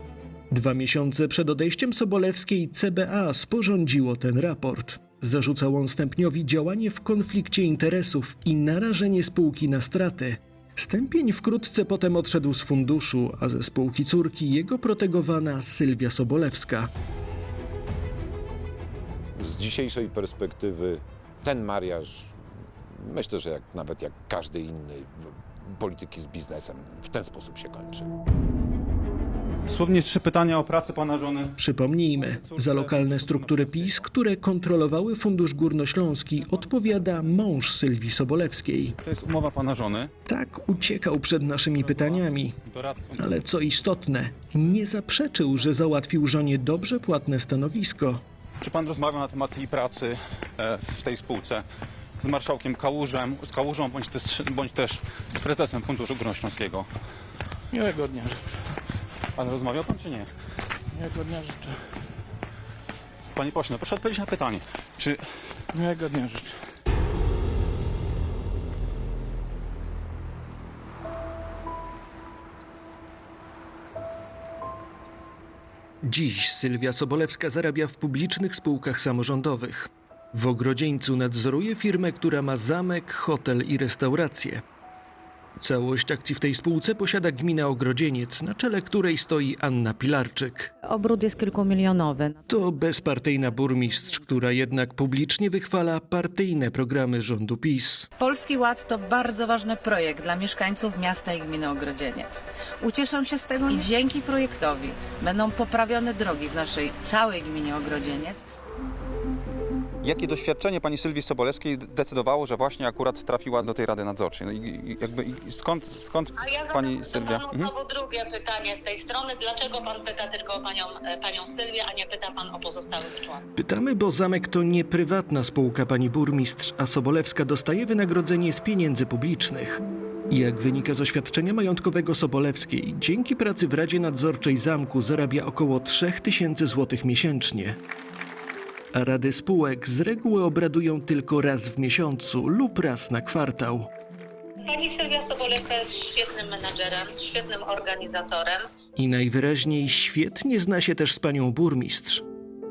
Dwa miesiące przed odejściem Sobolewskiej CBA sporządziło ten raport. Zarzucał on Stępniowi działanie w konflikcie interesów i narażenie spółki na straty. Stępień wkrótce potem odszedł z funduszu, a ze spółki córki jego protegowana Sylwia Sobolewska. Z dzisiejszej perspektywy ten mariaż, myślę, że jak, nawet jak każdy inny, polityki z biznesem, w ten sposób się kończy. Słownie trzy pytania o pracę pana żony. Przypomnijmy, za lokalne struktury PiS, które kontrolowały Fundusz Górnośląski, odpowiada mąż Sylwii Sobolewskiej. To jest umowa pana żony. Tak uciekał przed naszymi pytaniami. Ale co istotne, nie zaprzeczył, że załatwił żonie dobrze płatne stanowisko. Czy pan rozmawiał na temat jej pracy e, w tej spółce z marszałkiem Kałużem, z Kałużą bądź też, bądź też z prezesem Funduszu Górnośląskiego? Miłego dnia Ale rozmawiał pan czy nie? Miłego dnia życzę. Panie pośle, proszę odpowiedzieć na pytanie. Czy Miłego dnia życzę. Dziś Sylwia Sobolewska zarabia w publicznych spółkach samorządowych. W Ogrodzieńcu nadzoruje firmę, która ma zamek, hotel i restaurację. Całość akcji w tej spółce posiada gmina Ogrodzieniec, na czele której stoi Anna Pilarczyk. Obrót jest kilkumilionowy. To bezpartyjna burmistrz, która jednak publicznie wychwala partyjne programy rządu PiS. Polski Ład to bardzo ważny projekt dla mieszkańców miasta i gminy Ogrodzieniec. Ucieszam się z tego i dzięki projektowi będą poprawione drogi w naszej całej gminie Ogrodzieniec. Jakie doświadczenie pani Sylwii Sobolewskiej decydowało, że właśnie akurat trafiła do tej Rady Nadzorczej? No i, i jakby i skąd, skąd A ja pani Sylwia? panu Mhm. znowu drugie pytanie z tej strony. Dlaczego pan pyta tylko o panią, e, panią Sylwię, a nie pyta pan o pozostałych członków? Pytamy, bo zamek to nie prywatna spółka pani burmistrz, a Sobolewska dostaje wynagrodzenie z pieniędzy publicznych. Jak wynika z oświadczenia majątkowego Sobolewskiej, dzięki pracy w Radzie Nadzorczej Zamku zarabia około 3000 zł miesięcznie. A rady spółek z reguły obradują tylko raz w miesiącu lub raz na kwartał. Pani Sylwia Sobolewska jest świetnym menadżerem, świetnym organizatorem. I najwyraźniej świetnie zna się też z panią burmistrz.